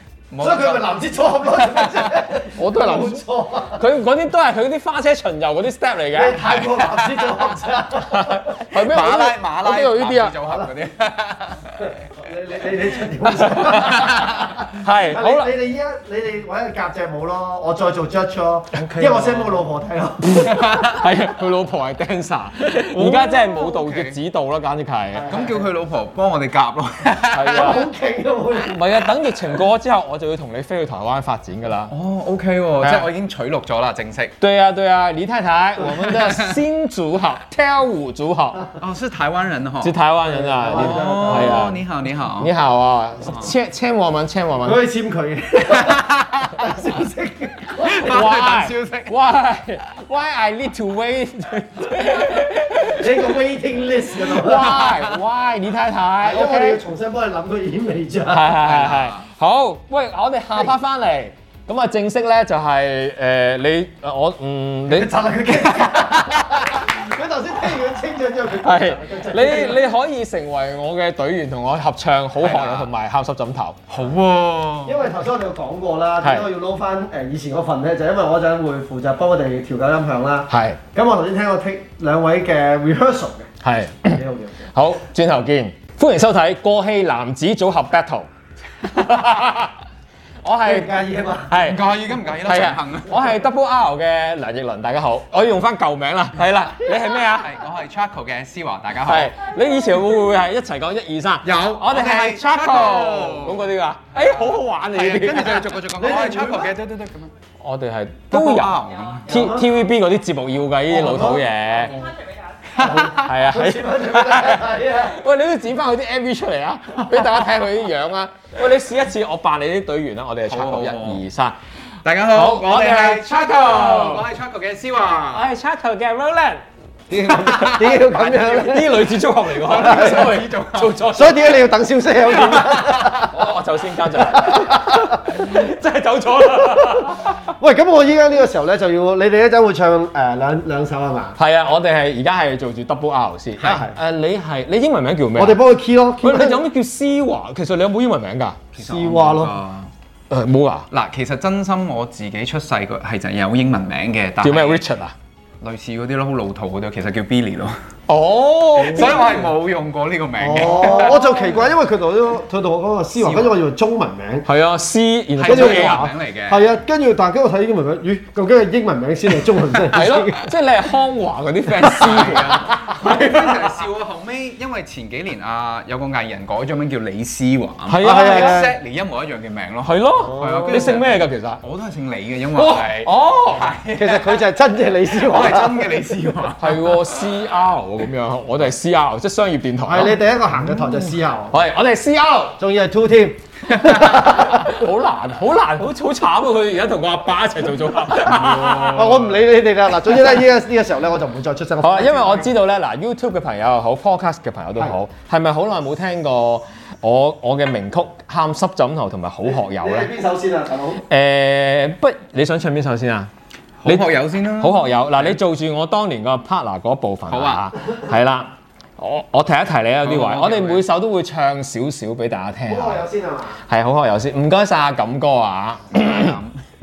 所所以佢咪男子組合咯，我都係男冇子，錯啊！佢嗰啲都係佢啲花車巡遊嗰啲 step 嚟你嘅。太過男子組合啫，係咩？馬拉我都馬拉我都有呢啲啊。組合嗰啲。你你你你出點？係，好啦啊你。哋依家你哋玩個夾隻舞咯，我再做 judge 咯，啊因為我 send 俾我老婆睇咯。係啊，佢老婆係 dancer，而家真係舞蹈嘅指導啦，簡直係。咁叫佢老婆幫我哋夾咯。係好啊，勁啊！唔會係啊，等疫情過咗之後，我就要同你飛去台灣發展㗎啦。 哦，OK 喎，即係我已經取錄咗啦，正式。對啊，對啊，李太 太，我們的新組合跳舞組合哦，是台灣人哈。是台灣人啊，你係 哦，啊，你好，哦你好。 你好啊，簽簽我們，簽我佢們。可以簽佢嘅 消息。哇！消息。 Why why I need to wait? 你個 waiting list 嗰度。 Why why 李太太因為 哎我哋要？OK，重新幫你諗個 image 係啊。係係係。好，喂，我哋下 part 翻嚟，咁啊正式咧就係誒你誒我嗯你佢。窒啦佢 傾，佢頭先聽完佢清咗之後，佢窒係啦佢窒啦你你可以成為我嘅隊員，同我合唱《好係寒啦同埋《喊濕枕頭好喎。因為頭先我哋有講過啦，點解我要撈翻誒以前嗰份咧？就因為我嗰陣會負責幫我哋調校音響啦》。。係咁我頭先聽我聽兩位嘅 rehearsal 係嘅，幾好幾好。好，轉頭見，歡迎收睇過氣男子組合 battle。我你唔係介意啊嘛？唔係介意咁唔介意啦，係上啊行啊，。我係 Double R 嘅梁奕倫，大家好，我要用翻舊名啦。係啦，你係咩啊係？，我係 Charco 嘅思華，大家好。係你以前會唔會係一齊講一二三？有我哋係 Charco 咁嗰啲㗎。誒，好好玩啊！呢係啊，跟住啲就逐個逐個講，我係 Charco 嘅，嘟嘟嘟咁啊樣。我哋係都有。啊 T TVB 嗰啲節目要㗎，呢啲老土嘢。係啊，係切翻出嚟係啊！喂，你都剪翻佢啲 MV 出嚟啊，俾大家睇佢啲樣啊。喂，你試一次，我扮你啲隊員啦，我哋係好拆啊到好啊一二三。大家好好，我我哋係哋係 Charco 我係 Charco 嘅思我 華。係 Charco 嘅 Roland，點解要咁樣咧？啲女子組合嚟 㗎，sorry，做 錯所以點解你要等消息啊？ 我我走先交咗嚟， 真係走咗啦。喂，咁我依家呢個時候咧就要你哋一陣會唱誒兩兩首係嘛？係啊，我哋係而家係做住 Double R 先。係係誒，你係你英文名叫咩啊？我哋幫佢 key 咯。喂，你有咩叫思華？其實你有冇英文名㗎？思華咯，。誒冇啊，嗱，其實真心我自己出世個係就有英文名嘅，但係叫咩 Richard 啊？類似嗰啲咯，好老土嗰啲，其實叫 Billy 咯，哦，所以我係冇用過呢個名嘅。哦，我就奇怪，因為佢同咗佢同我講個思華，跟住我以為中文名。係啊，C 然後係跟住中我中英文啊，名嚟嘅係啊，跟住大家我睇英文名，咦，究竟係英文名先定中文 名先？係咯，即係你係康華嗰啲 fans 嚟啊， 我成日笑啊！後尾因為前幾年啊，有個藝人改咗名叫李思華，係啊係啊，exactly 一模一樣嘅名咯。係咯，係啊，你跟住姓咩㗎其實？我都係姓李嘅，因為係哦，其實佢就係真嘅李思 我華係。真嘅李思 華。係喎，CR 喎咁樣，我哋係 CR，即係商業電台係咯。你第一個行嘅台就思考，係，我哋係 CR，仲要係 two 添。 好難，好難，好好慘啊！佢而家同我阿爸一齊做組 合。啊，我唔理你哋啦。嗱，總之咧，依家呢個時候咧，我就唔會再出聲。好啊，因為我知道咧，嗱 YouTube 嘅朋友又好，Podcast 嘅朋友都好，係咪好耐冇聽過我我嘅名曲《喊濕枕頭》同埋《好學友》咧？邊首先啊，大佬？誒、呃不，你想唱邊首先啊？好學友先啦，好學友嗱，你做住我當年個 partner 嗰部分好啊，係啦，我我提一提你啊有啲位，好我哋 OK，OK 每首都會唱少少俾大家聽好下，友先係啊嘛？係好學友先，唔該晒阿錦哥啊，冇